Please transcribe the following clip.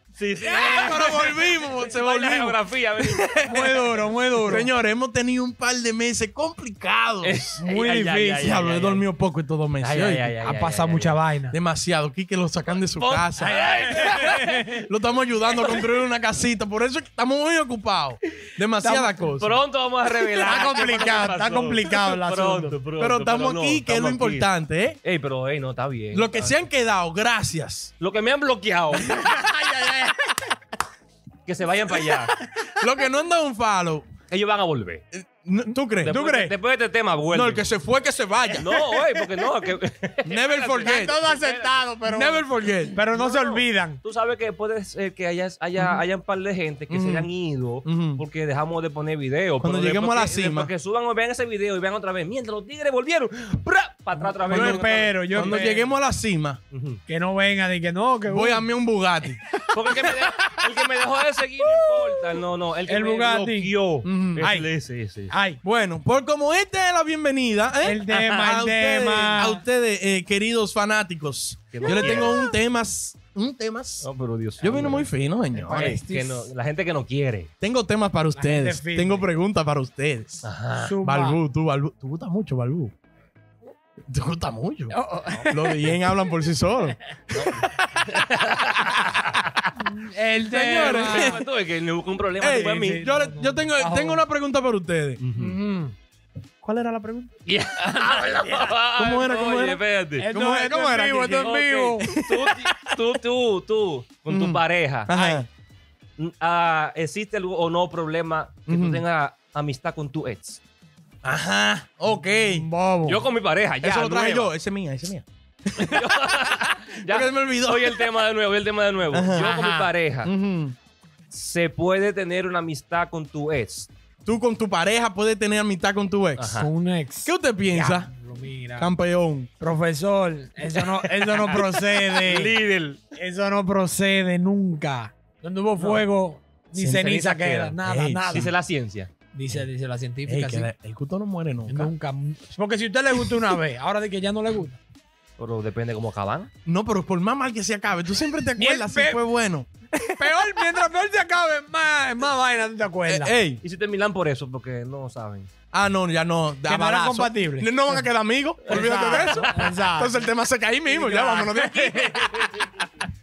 Sí, sí. Pero volvimos, se volvimos. geografía, Muy duro, muy duro. Señores, hemos tenido un par de meses complicados. Muy ay, ay, ay, difícil. ay, Diablo, he dormido poco estos dos meses. Ay, ay, ¿oíste? ay, ay, ha ay, pasado ay, mucha ay. vaina. Demasiado. Quique lo sacan de su Pon- casa. Lo estamos ayudando a construir una casita. Por eso es que estamos muy ocupados. Demasiada cosa. Pronto vamos a revelar. Está complicado, qué pasó. está complicado el asunto. Pronto, pronto, Pero estamos no, aquí, que es lo estamos aquí. importante, ¿eh? Ey, pero ey, no, está bien. Los que Está- se han quedado, gracias. Lo que me han bloqueado. que se vayan para allá. Los que no han dado un follow, Ellos van a volver. eh, no- ¿tú crees? Después, ¿Tú crees? Después de este tema, vuelven. No, el que se fue, que se vaya. No, ey, porque no. que- Never forget. todo aceptado, pero. Never forget. Pero no, se No. olvidan. Tú sabes que puede ser que haya, haya, haya un par de gente que se hayan ido Ujú. porque dejamos de poner video. Cuando Pero lleguemos a la después que- cima. después Que suban o vean ese video y vean otra vez. Mientras los tigres volvieron. ¡pra! Para atrás otra vez. Yo Otra vez. espero, yo Cuando espero lleguemos a la cima, Ujú. que no vengan y que no, que voy a mí un Bugatti. Porque el que, me de- el que me dejó de seguir no importa. No, no. El que El me Bugatti. bloqueó. Mm, Es ay. el- ese, ese. Ay, Bueno, por como esta es la bienvenida, ¿eh? El tema, a el ustedes, tema. A ustedes, eh, queridos fanáticos. Que Oh, yo lo les quieran. tengo un temas. Un temas. No, pero Dios yo mío. vino muy fino, señor. Ey, que no- la gente que no quiere. Tengo temas para ustedes. gente firme. Tengo preguntas para ustedes. Ajá. zumba. Balbu, tú, Balbu. Tú gustas mucho, Balbu. Te gusta mucho. Oh. Los bien hablan por sí solos. El Señores. tema. Tú ves que le busca un problema Ey, tú a mí. sí. yo, le- yo tengo, Bajo. tengo una pregunta para ustedes. Ujú. Ujú. ¿Cuál era la pregunta? ¿Cómo era, cómo Oye, era? espérate. Esto- ¿Cómo era? esto ¿Cómo en era, vivo, Kiki? esto en vivo. Ok, Tú, tú, tú, tú, con tu Ujú. pareja, Ajá. ah, ¿existe algún o no problema que Ujú. tú tengas amistad con tu ex? Ajá. Ok. Un Bobo. Yo con mi pareja, ya. Oh. Eso lo traje nueva. yo. Ese es mía, ese es mía. Ya. Porque se me olvidó. Oye, el tema de nuevo, oye, el tema de nuevo. Ajá. Yo con mi Ajá. pareja, Ujú. ¿se puede tener una amistad con tu ex? Tú con tu pareja puedes tener amistad con tu ex. Ajá. Con un ex. ¿Qué usted piensa, Diablo, mira. campeón? Profesor, eso no, eso no procede. Líder. eso no procede nunca. Donde hubo fuego, ni Sin ceniza, ceniza queda. queda. Nada, Ey, nada. Dice la ciencia. Dice, dice la científica. Ey, que sí. la- el gusto no muere nunca. Nunca. Porque si a usted le gusta una vez, ahora de que ya no le gusta. Pero depende cómo acaban. No, pero por más mal que se acabe, tú siempre te Ni el acuerdas si Pep. fue bueno. Peor, mientras peor se acabe, más, más vaina tú te Eh, acuerdas. ey. Y si terminan por eso, porque no saben. Ah, no, ya no. Que no eran compatibles. No, no van a quedar amigos. Olvídate de eso. Exacto. Entonces el tema se cae ahí mismo. Ya Claro. vámonos de aquí.